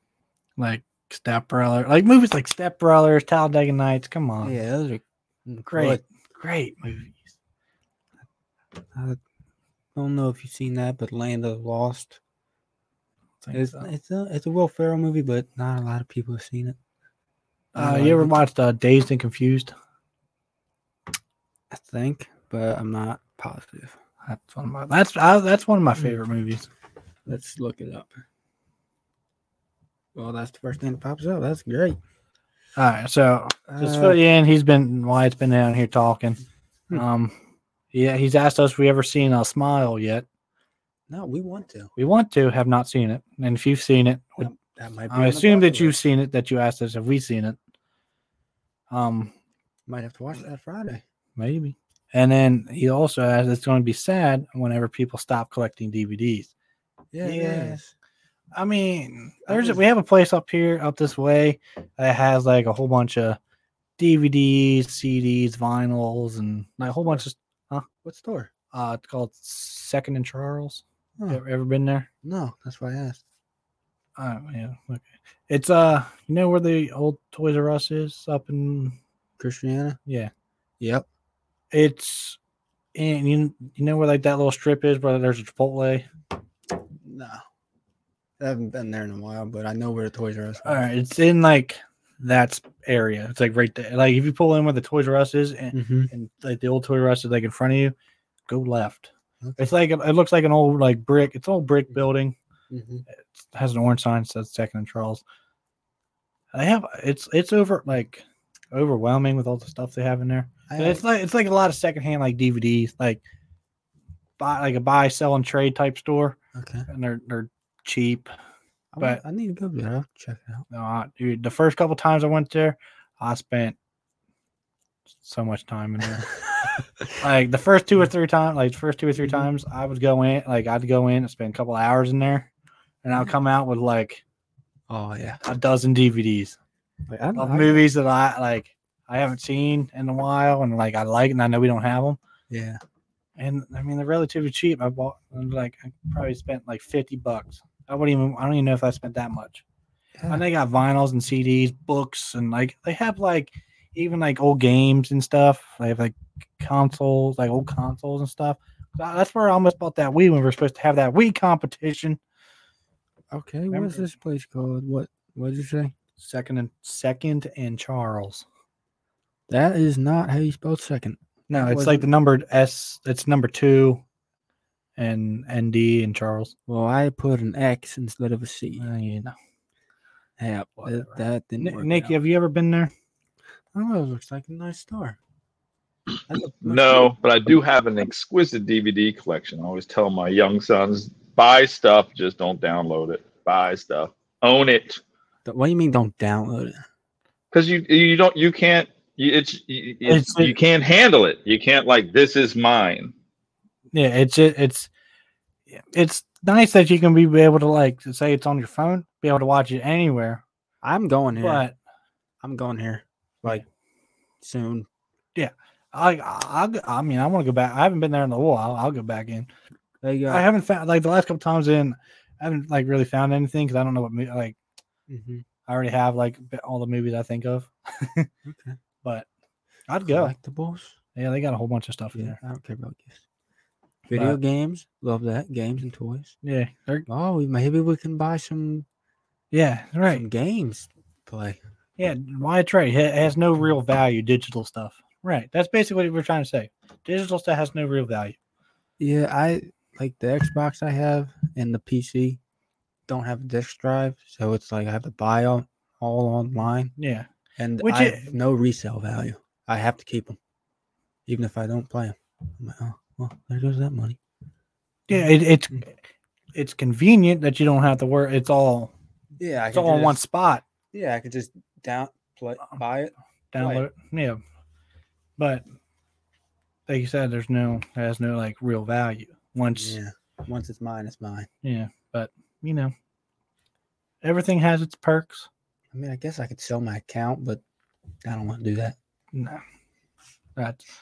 Like Step Brother, like movies like Step Brothers, Talladega Nights. Come on, Yeah, those are mm, great, good. great Mm. movies. I don't know if you've seen that, but Land of the Lost. I think It's so. it's a it's a Will Ferrell movie, but not a lot of people have seen it. Uh, I you ever like it, watched uh, Dazed and Confused? I think, but I'm not positive. That's one of my that's I, that's one of Mm. my favorite movies. Let's look it up. Well, that's the first thing that pops up. That's great. All right, so Just Uh, fill you in. He's been Wyatt's been down here talking. Hmm. Um, yeah, he's asked us if we ever seen a smile yet. no, we want to. We want to, have not seen it, and if you've seen it, would- That might. Be on I the assume bucket that you've list. seen it. That you asked us if we seen it. Um, might have to watch that Friday. maybe. And then he also asked, "It's going to be sad whenever people stop collecting DVDs." Yeah. Yeah. Yes. I mean, I there's a- was- we have a place up here, up this way, that has like a whole bunch of DVDs, CDs, vinyls, and like a whole bunch of What store? Uh, it's called Second and Charles. Huh. Ever, ever been there? No, that's why I asked. Oh yeah. Okay. It's uh, you know where the old Toys R Us is up in Christiana. yeah. Yep. It's and you you know where like that little strip is where there's a Chipotle. No. I haven't been there in a while, but I know where the Toys R Us. is. All right. It's in like that s- area. It's like right there. Like if you pull in where the Toys R Us is and, Mhm. and like the old Toys R Us is like in front of you, go left. Okay. It's like it looks like an old like brick. It's an old brick building. Mhm. It has an orange sign says second and charles they have it's it's over like overwhelming with all the stuff they have in there I And it's like it's like a lot of secondhand like dvds like buy like a buy sell and trade type store Okay. and they're they're cheap I But- want- I need to go there. I'll check it out. No, I- dude, the first couple times i went there i spent so much time in there like the first Mm. two or three times like the first two or 3 Mhm. times i would go in like i'd go in and spend a couple hours in there and Mm-hmm. i'll come out with like oh yeah. a dozen dvds Like, I, of I- movies that I like I haven't seen in a while and like I like and I know we don't have them. Yeah. And I mean they're relatively cheap. I bought I'm like I probably spent like 50 bucks. I wouldn't even I don't even know if I spent that much. yeah. And they got vinyls and CDs, books and like they have like even like old games and stuff. They have like consoles, like old consoles and stuff. So that's where I almost bought that Wii when we were supposed to have that Wii competition. Okay. Remember- What's this place called? What? What did you say? Second and second and Charles. That is not how you spell second. No, That it's like wasn't- the numbered S. It's number two, and ND and Charles. Well, I put an X instead of a C. Uh, you know. Yeah, whatever. that, that didn't Nick, work. Nick, out. have you ever been there? Oh, it looks like a nice store. That's a- No, but I do have an exquisite DVD collection. I always tell my young sons, buy stuff, just don't download it. Buy stuff, own it, Th- What do you mean? Don't download it? because you you don't you can't you, it's, you- it's It's- you can't handle it. You can't like this is mine. Yeah, it's it, it's it's nice that you can be able to like to say it's on your phone, be able to watch it anywhere. I'm going here. But I'm going here. Like soon. I, I I mean I want to go back. I haven't been there in a while. I'll, I'll go back in. There you go. I haven't found like the last couple times in. I haven't like really found anything because I don't know what mo- like Mhm. I already have like all the movies I think of. Okay. But I'd go. Collectibles. Yeah, they got a whole bunch of stuff in Yeah, there. I don't care about gifts. Video But- games. Love that. Games and toys. Yeah, they're Oh, we- maybe we can buy some, yeah, right. some games to play. Yeah, why trade? It has no real value. Digital stuff. Right. That's basically what we're trying to say. Digital stuff has no real value. Yeah, I like the Xbox I have and the PC don't have a disk drive, so it's like I have to buy all, all online, Yeah. and Which I it- have no resale value. I have to keep them, even if I don't play them. I'm like, oh, well, there goes that money. Yeah, it, it's it's convenient that you don't have to worry. It's all Yeah, I it's can all in just- one Uh-uh. spot. Yeah, I could just down play, buy it. Download, yeah. But like you said, there's no it has no like real value once. Yeah, once it's mine, it's mine. yeah but you know, everything has its perks. I mean, I guess I could sell my account, but I don't want to do that. No, that's